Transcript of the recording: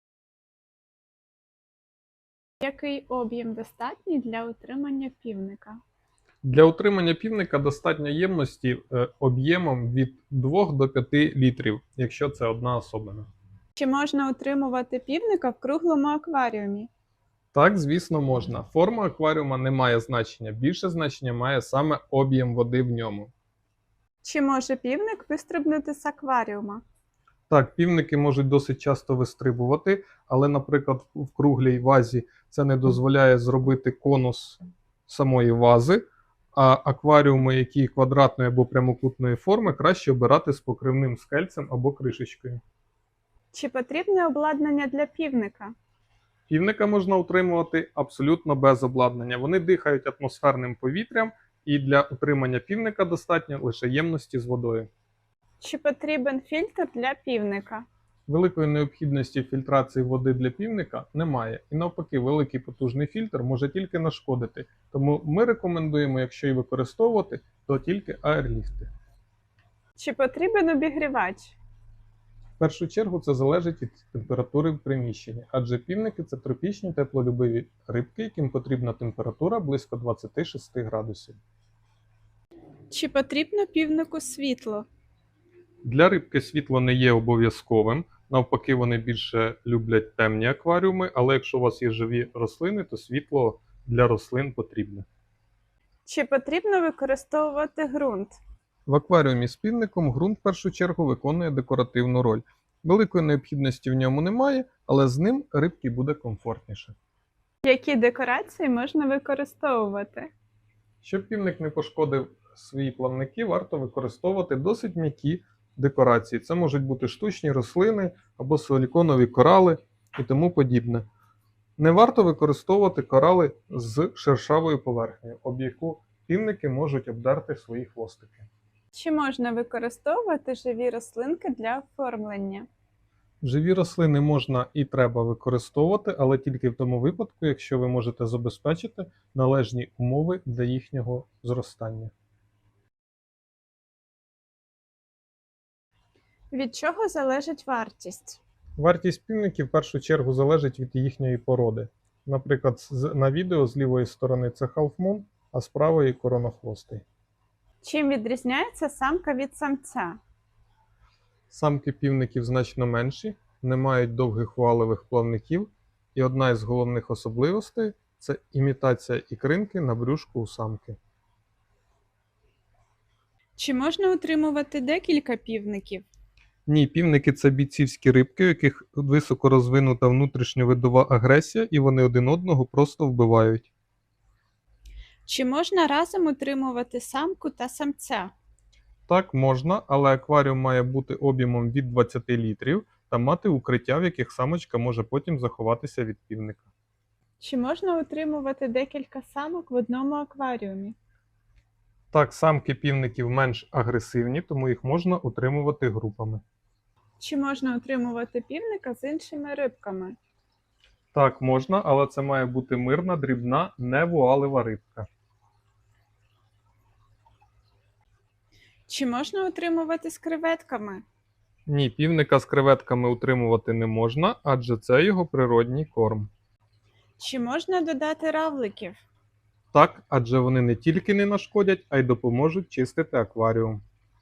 Який об'єм достатній для утримання півника? Для утримання півника достатньо ємності е, об'ємом від 2 до 5 літрів, якщо це одна особина. Чи можна утримувати півника в круглому акваріумі? Так, звісно, можна. Форма акваріума не має значення. Більше значення має саме об'єм води в ньому. Чи може півник вистрибнути з акваріума? Так, півники можуть досить часто вистрибувати, але, наприклад, в круглій вазі це не дозволяє зробити конус самої вази, а акваріуми, які квадратної або прямокутної форми, краще обирати з покривним скельцем або кришечкою. Чи потрібне обладнання для півника? Півника можна утримувати абсолютно без обладнання. Вони дихають атмосферним повітрям, і для утримання півника достатньо лише ємності з водою. Чи потрібен фільтр для півника? Великої необхідності фільтрації води для півника немає, і навпаки, великий потужний фільтр може тільки нашкодити. Тому ми рекомендуємо, якщо і використовувати, то тільки аерліфти. Чи потрібен обігрівач? В першу чергу це залежить від температури в приміщенні, адже півники це тропічні теплолюбиві рибки, яким потрібна температура близько 26 градусів. Чи потрібно півнику світло? Для рибки світло не є обов'язковим. Навпаки, вони більше люблять темні акваріуми, але якщо у вас є живі рослини, то світло для рослин потрібне. Чи потрібно використовувати ґрунт? В акваріумі з півником ґрунт в першу чергу виконує декоративну роль. Великої необхідності в ньому немає, але з ним рибці буде комфортніше. Які декорації можна використовувати? Щоб півник не пошкодив свої плавники, варто використовувати досить м'які декорації. Це можуть бути штучні рослини або силіконові корали і тому подібне. Не варто використовувати корали з шершавою поверхнею, об яку півники можуть обдерти свої хвостики. Чи можна використовувати живі рослинки для оформлення? Живі рослини можна і треба використовувати, але тільки в тому випадку, якщо ви можете забезпечити належні умови для їхнього зростання. Від чого залежить вартість? Вартість півників в першу чергу залежить від їхньої породи. Наприклад, з- на відео з лівої сторони це халфмон, а з правої коронохвостий. Чим відрізняється самка від самця? Самки півників значно менші, не мають довгих валових плавників, і одна із головних особливостей це імітація ікринки на брюшку у самки. Чи можна утримувати декілька півників? Ні, півники це бійцівські рибки, у яких високо розвинута внутрішньовидова агресія, і вони один одного просто вбивають. Чи можна разом утримувати самку та самця? Так можна, але акваріум має бути об'ємом від 20 літрів та мати укриття, в яких самочка може потім заховатися від півника. Чи можна утримувати декілька самок в одному акваріумі? Так, самки півників менш агресивні, тому їх можна утримувати групами. Чи можна утримувати півника з іншими рибками? Так, можна, але це має бути мирна, дрібна, невуалева рибка. Чи можна утримувати з креветками? Ні, півника з креветками утримувати не можна, адже це його природній корм. Чи можна додати равликів? Так, адже вони не тільки не нашкодять, а й допоможуть чистити акваріум.